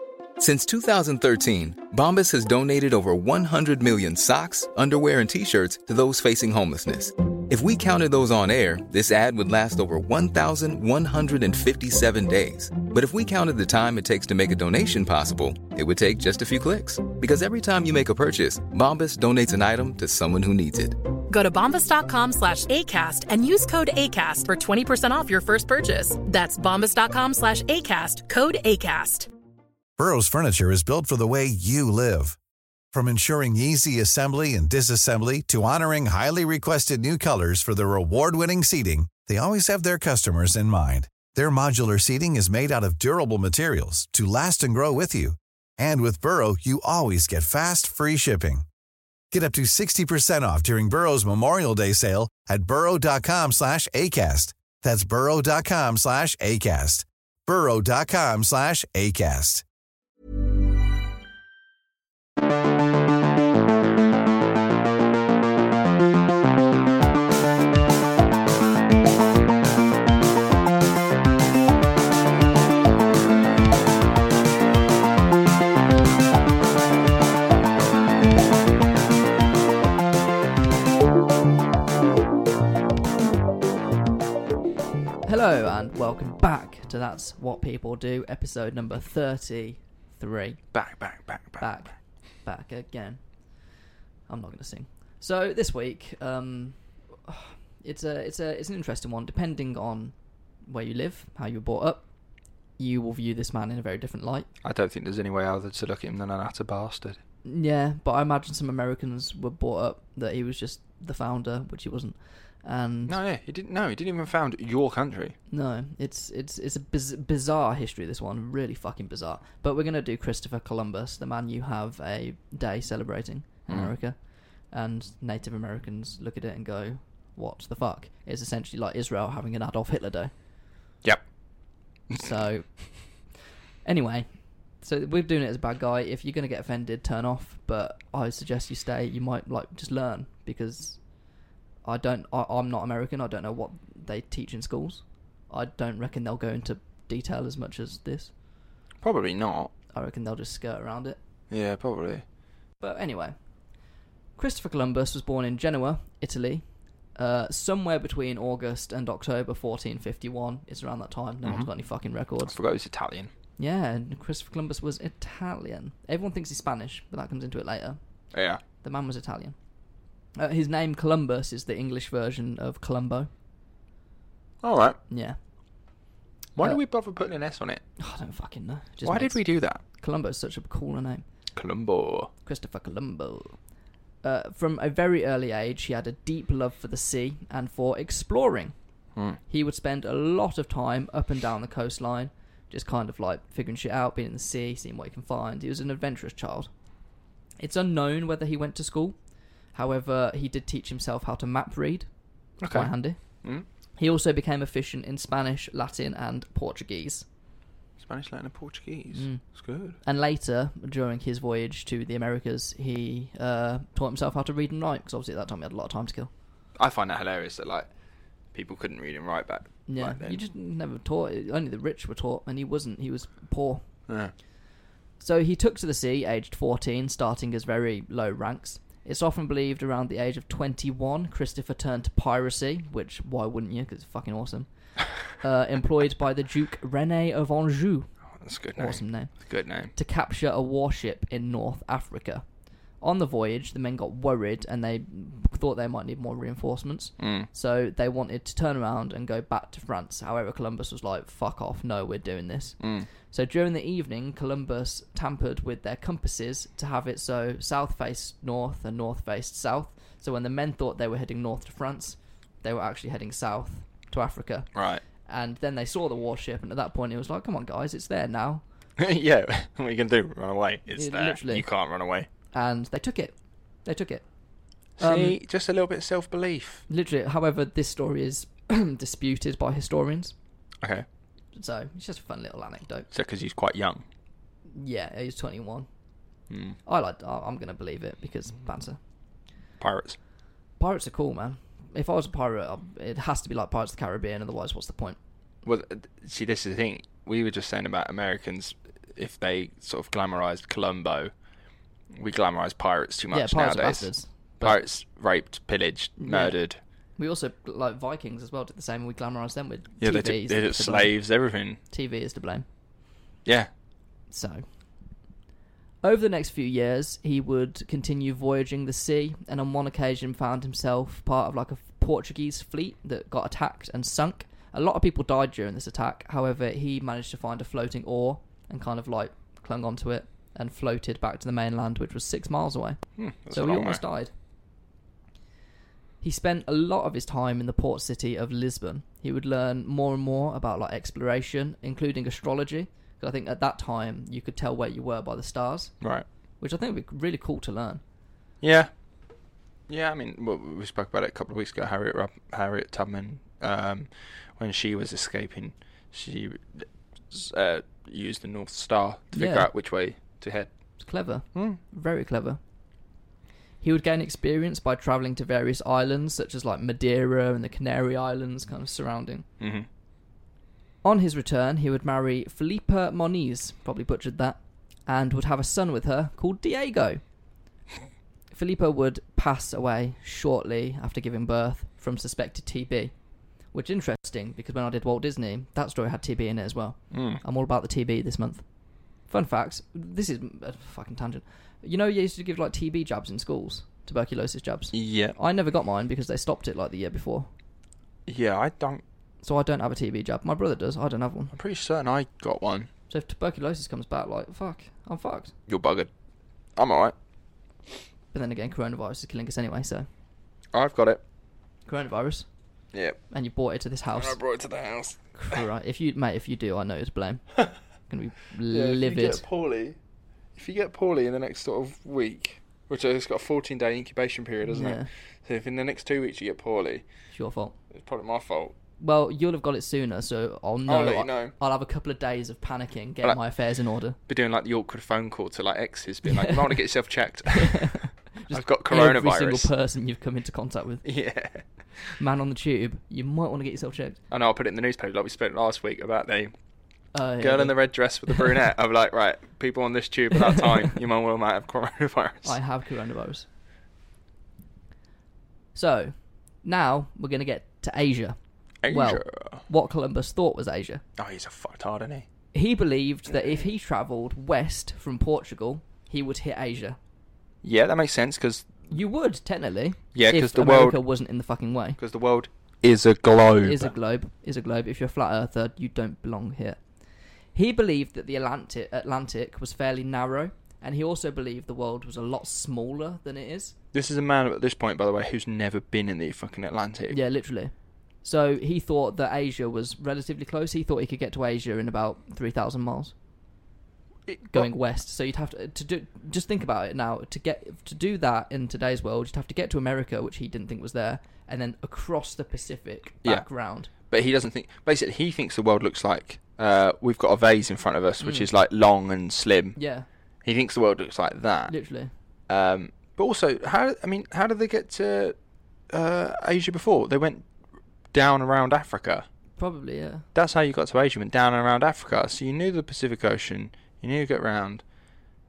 Since 2013, Bombas has donated over 100 million socks, underwear, and t shirts to those facing homelessness. If we counted those on air, this ad would last over 1,157 days. But if we counted the time it takes to make a donation possible, it would take just a few clicks. Because every time you make a purchase, Bombas donates an item to someone who needs it. Go to bombas.com slash ACAST and use code ACAST for 20% off your first purchase. That's bombas.com slash ACAST, code ACAST. Burrow's furniture is built for the way you live. From ensuring easy assembly and disassembly to honoring highly requested new colors for their award-winning seating, they always have their customers in mind. Their modular seating is made out of durable materials to last and grow with you. And with Burrow, you always get fast, free shipping. Get up to 60% off during Burrow's Memorial Day sale at burrow.com slash ACAST. That's burrow.com slash ACAST. burrow.com slash ACAST. Hello and welcome back to That's What People Do, episode number 33. Back, back, back, back. Back, back again. I'm not going to sing. So this week, um, it's a it's a it's an interesting one. Depending on where you live, how you were brought up, you will view this man in a very different light. I don't think there's any way other to look at him than an utter bastard. Yeah, but I imagine some Americans were brought up that he was just the founder, which he wasn't. And No, yeah, he didn't. No, he didn't even found your country. No, it's it's it's a biz- bizarre history. This one really fucking bizarre. But we're gonna do Christopher Columbus, the man you have a day celebrating in Mm. America, and Native Americans look at it and go, "What the fuck?" It's essentially like Israel having an Adolf Hitler day. Yep. So, anyway, so we're doing it as a bad guy. If you're gonna get offended, turn off. But I suggest you stay. You might like just learn because I don't. I, I'm not American. I don't know what they teach in schools. I don't reckon they'll go into detail as much as this. Probably not. I reckon they'll just skirt around it. Yeah, probably. But anyway, Christopher Columbus was born in Genoa, Italy, uh, somewhere between August and October 1451. It's around that time. No one's got any fucking I records. forgot he's Italian. Yeah, and Christopher Columbus was Italian. Everyone thinks he's Spanish, but that comes into it later. Yeah. The man was Italian. Uh, his name Columbus is the English version of Columbo. All right. Yeah. Why Uh, do we bother putting an S on it? Oh, I don't fucking know. It just Why did makes- we do that? Columbo's such a cooler name. Colombo. Christopher Columbo. Uh, from a very early age, he had a deep love for the sea and for exploring. Hmm. He would spend a lot of time up and down the coastline, just kind of like figuring shit out, being in the sea, seeing what he can find. He was an adventurous child. It's unknown whether he went to school. However, he did teach himself how to map read. Okay. Quite handy. Mm. He also became efficient in Spanish, Latin, and Portuguese. Spanish, Latin, and Portuguese. Mm. It's good. And later, during his voyage to the Americas, he uh, taught himself how to read and write because obviously at that time he had a lot of time to kill. I find that hilarious that like people couldn't read and write back. Yeah, back then. he just never taught. Only the rich were taught, and he wasn't. He was poor. Yeah. So he took to the sea aged 14, starting as very low ranks. It's often believed around the age of 21, Christopher turned to piracy, which why wouldn't you? Because it's fucking awesome. Uh, employed by the Duke Rene of Anjou, Oh, That's a good name. awesome name, It's a good name. to capture a warship in North Africa. On the voyage, the men got worried and they thought they might need more reinforcements. Mm. So they wanted to turn around and go back to France. However, Columbus was like, fuck off, no, we're doing this. Mm. So during the evening, Columbus tampered with their compasses to have it so south faced north and north faced south. So when the men thought they were heading north to France, they were actually heading south to Africa. Right. And then they saw the warship, and at that point, it was like, come on, guys, it's there now. yeah, what are you gonna do? Run away? It's Yeah, there. literally. You can't run away. and they took it. They took it. Um, See, just a little bit of self belief. Literally, however, this story is disputed by historians. Okay, So it's just a fun little anecdote. so because he's quite young. hmm, Yeah, he's 21. I like. I- I'm gonna believe it because banter. Pirates. Pirates are cool, man. If I was a pirate, I- it has to be like Pirates of the Caribbean. Otherwise, what's the point? Well, th- see, this is the thing. We were just saying about Americans if they sort of glamorized Columbo. We glamorize pirates too much yeah, pirates nowadays. are bastards. But Pirates raped, pillaged, murdered. we also like Vikings as well. Did the same. and We glamorized them with Yeah, they TVs. took, they took to blame. slaves, everything. TV is to blame. Yeah. So, over the next few years, he would continue voyaging the sea, and on one occasion found himself part of like a Portuguese fleet that got attacked and sunk. A lot of people died during this attack. However, he managed to find a floating oar and kind of like clung onto it and floated back to the mainland, which was six miles away. Hmm, that's so a he long almost way. died. He spent a lot of his time in the port city of Lisbon. He would learn more and more about like exploration, including astrology, because I think at that time you could tell where you were by the stars, Right. which I think would be really cool to learn. Yeah. Yeah, I mean, well, we spoke about it a couple of weeks ago. Harriet Rub- Harriet Tubman, um, when she was escaping, she uh, used the North Star to figure Yeah. Hmm. out which way to head. It's clever. Very clever. He would gain experience by travelling to various islands, such as like Madeira and the Canary Islands, kind of surrounding. Mm-hmm. On his return, he would marry Felipa Moniz, probably butchered that, and would have a son with her called Diego. Felipa would pass away shortly after giving birth from suspected TB, which interesting because when I did Walt Disney, that story had TB in it as well. Mm. I'm all about the TB this month. Fun facts. This is a fucking tangent. You know, you used to give like TB jabs in schools, tuberculosis jabs. Yeah. I never got mine because they stopped it like the year before, Yeah, I don't. so I don't have a TB jab. My brother does. I don't have one. I'm pretty certain I got one. So if tuberculosis comes back, like fuck, I'm fucked. You're buggered. I'm alright. But then again, coronavirus is killing us anyway. So I've got it. coronavirus, Yeah. and you brought it to this house. brought it to the house. right? If you, mate, if you do, I know it's blame. I'm gonna be livid. poorly, if you get poorly in the next sort of week, which has got a 14 day incubation period, doesn't Yeah. it? So if in the next two weeks you get poorly, it's your fault. it's probably my fault. Well, you'll have got it sooner, so I'll know. let you I- know. I'll have a couple of days of panicking, getting Like- my affairs in order. be doing like the awkward phone call to like exes, being like, "You might want to get yourself checked. I've got Every single coronavirus." person you've come into contact with, Yeah, man on the tube, you might want to get yourself checked. I know. I put it in the newspaper like we spoke last week about the Uh, girl in the red dress with the brunette. I'm like, right, people on this tube at that time, you might well might have coronavirus. I have coronavirus. So, now we're gonna get to Asia. Asia. Well, what Columbus thought was Asia. oh, he's a fucktard, isn't he? He believed that if he travelled west from Portugal, he would hit Asia. Yeah, that makes sense because You would technically, Yeah, if 'cause the America world- wasn't in the fucking way. the world is a globe. Is a globe, is a globe. If you're a flat earther, you don't belong here. He believed that the Atlantic, Atlantic was fairly narrow, and he also believed the world was a lot smaller than it is. this is a man at this point, by the way, who's never been in the fucking Atlantic. Yeah, literally. So he thought that Asia was relatively close. He thought he could get to Asia in about three thousand miles. It- going west. So you'd have to to do just think about it now. To get to do that in today's world, you'd have to get to America, which he didn't think was there, and then across the Pacific Yeah. background. but he doesn't think. Basically, he thinks the world looks like uh, we've got a vase in front of us, Mm. which is like long and slim. Yeah, He thinks the world looks like that. literally. Um, but also, how I mean, how did they get to uh, Asia before? They went down around Africa. Probably, yeah. That's how you got to Asia. Went down and around Africa. So you knew the Pacific Ocean. You knew you get round.